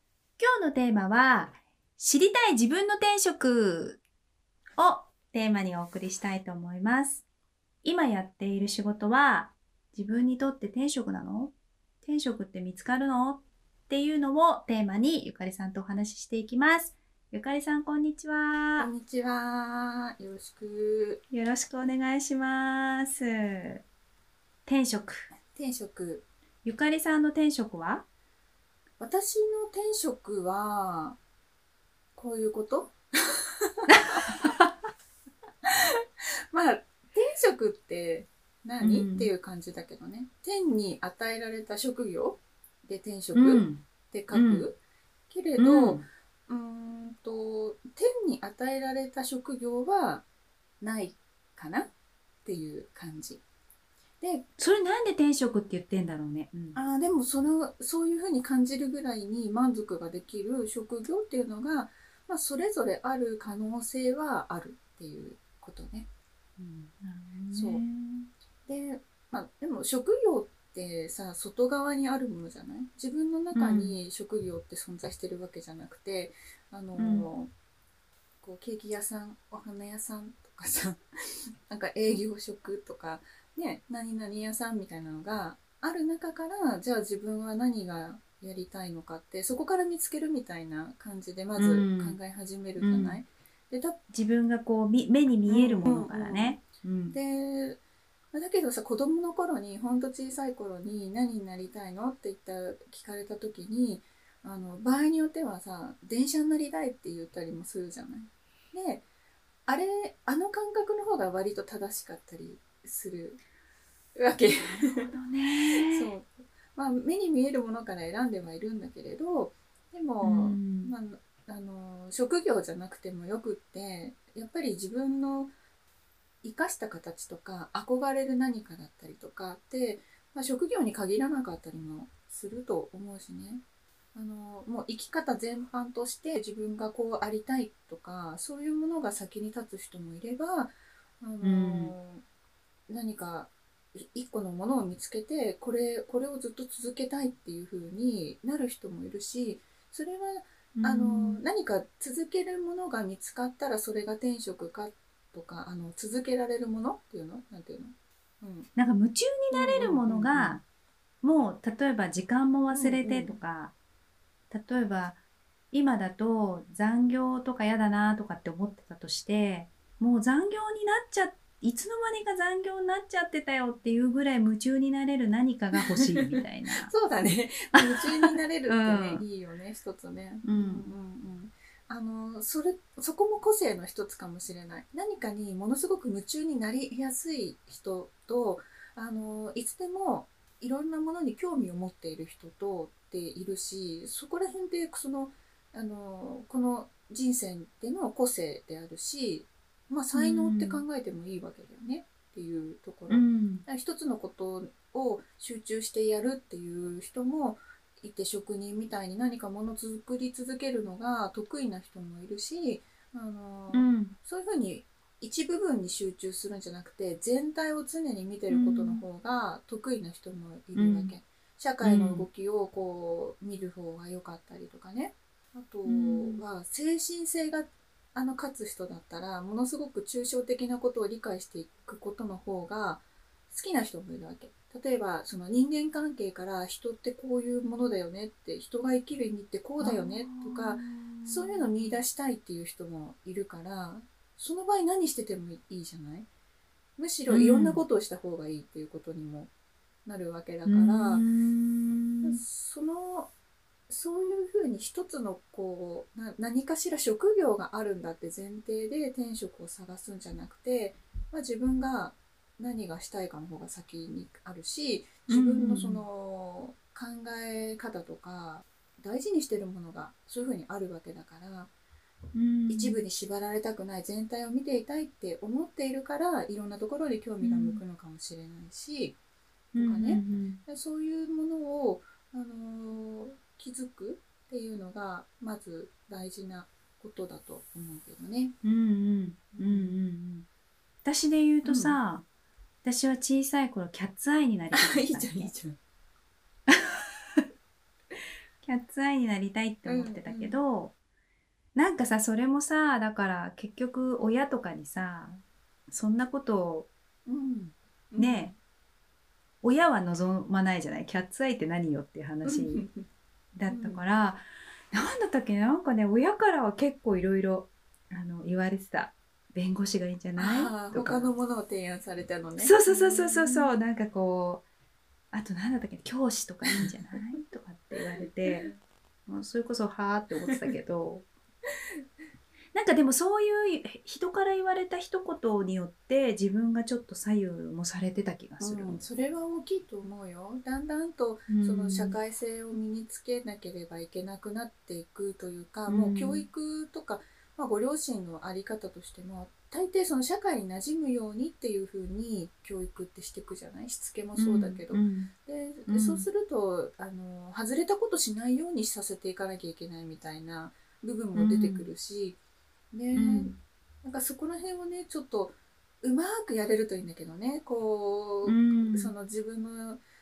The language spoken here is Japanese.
今日のテーマは、知りたい自分の転職をテーマにお送りしたいと思います。今やっている仕事は、自分にとって転職なの？転職って見つかるの？っていうのをテーマにゆかりさんとお話ししていきます。ゆかりさんこんにちこはん。にちは。よろしく。よろしくお願いします。転職。転職。ゆかりさんの転職は？私の転職は、こういうこと？まあ、転職って何、うん。っていう感じだけどね。天に与えられた職業で転職うん。って書く？うん。けれど、うん。うーんと天に与えられた職業はないかなっていう感じでそれなんで転職って言ってんだろうね。うん。あーでもそのそういうふうに感じるぐらいに満足ができる職業っていうのが、まあ、それぞれある可能性はあるっていうことね。そう。で,、まあ、でも職業ってさ外側にあるものじゃない？自分の中に職業って存在してるわけじゃなくて、あのーうん。こうケーキ屋さんお花屋さんとかさ なんか営業職とかね何々屋さんみたいなのがある中からじゃあ自分は何がやりたいのかってそこから見つけるみたいな感じでまずうん。考え始めるじゃない、でだ自分がこうみ目に見えるものからね。うん。でまあだけどさ子供の頃にほんと小さい頃に何になりたいのって言った聞かれた時にあの場合によってはさ電車になりたいって言ったりもするじゃない？であれあの感覚の方が割と正しかったりするわけ。なるほどね。そうまあ目に見えるものから選んではいるんだけれどでも、うんまあ、あの職業じゃなくてもよくってやっぱり自分の生かした形とか憧れる何かだったりとかって、まあ、職業に限らなかったりもすると思うしねあのもう生き方全般として自分がこうありたいとかそういうものが先に立つ人もいればあの、何かい一個のものを見つけてこれこれをずっと続けたいっていう風になる人もいるしそれはあの何か続けるものが見つかったらそれが転職かとかあの続けられるものっていうの？なんていうの、うん、なんか夢中になれるものうんうんうんが、もう例えば時間も忘れてとか、例えば今だと残業とか嫌だなとかって思ってたとしてもう残業になっちゃいつの間にか残業になっちゃってたよっていうぐらい夢中になれる何かが欲しいみたいな。そうだね夢中になれるってね、う んいいよね一つね。うんうんうんあのそれそこも個性の一つかもしれない何かにものすごく夢中になりやすい人とあのいつでもいろんなものに興味を持っている人とっているしそこら辺でそのあのこの人生での個性であるし、まあ、才能って考えてもいいわけだよね、っていうところ。うん。一つのことを集中してやるっていう人もいて職人みたいに何かもの作り続けるのが得意な人もいるしあの、うん。そういうふうに一部分に集中するんじゃなくて全体を常に見てることの方が得意な人もいるわけ、うん。社会の動きをこう見る方が良かったりとかね。あとん。は精神性があの勝つ人だったらものすごく抽象的なことを理解していくことの方が好きな人もいるわけ。例えばその人間関係から人ってこういうものだよねって人が生きる意味ってこうだよねとかそういうのを見出したいっていう人もいるからその場合何しててもいいじゃない？むしろいろんなことをした方がいいっていうことにもなるわけだから、うん。そのそういうふうに一つのこうな何かしら職業があるんだって前提で転職を探すんじゃなくて、まあ、自分が何がしたいかの方が先にあるし自分のその考え方とか大事にしてるものがそういうふうにあるわけだから、うん。一部に縛られたくない全体を見ていたいって思っているからいろんなところに興味が向くのかもしれないし、とかね。でそういうものを、あのー気づくっていうのがまず大事なことだと思うけどね。うんうんうんうんうん私で言うとさ、私は小さい頃キャッツアイになりたいいじゃんいいじゃん。キャッツアイになりたいって思ってたけど、なんかさそれもさだから結局親とかにさそんなことをうんね、親は望まないじゃないキャッツアイって何よっていう話だったから、なんだったっけなんかね親からは結構いろいろ言われてた。弁護士がいいんじゃあない？とか。ー他のものを提案されたのね。そうそうそうそうそうそう。なんかこうあと何だったっけ教師とかいいんじゃない？とかって言われて もうそれこそはあって思ってたけど なんかでもそういう人から言われた一言によって自分がちょっと左右もされてた気がする。うん、それは大きいと思うよ。だんだんとうん。その社会性を身につけなければいけなくなっていくというか、うん。もう教育とか、まあ、ご両親の在り方としても大抵その社会に馴染むようにっていうふうに教育ってしていくじゃない？しつけもそうだけど、ん。ででうん。そうするとあの外れたことしないようにさせていかなきゃいけないみたいな部分も出てくるし、で、うん。なんかそこら辺をねちょっとうまくやれるといいんだけどね。こう、うん。その自分の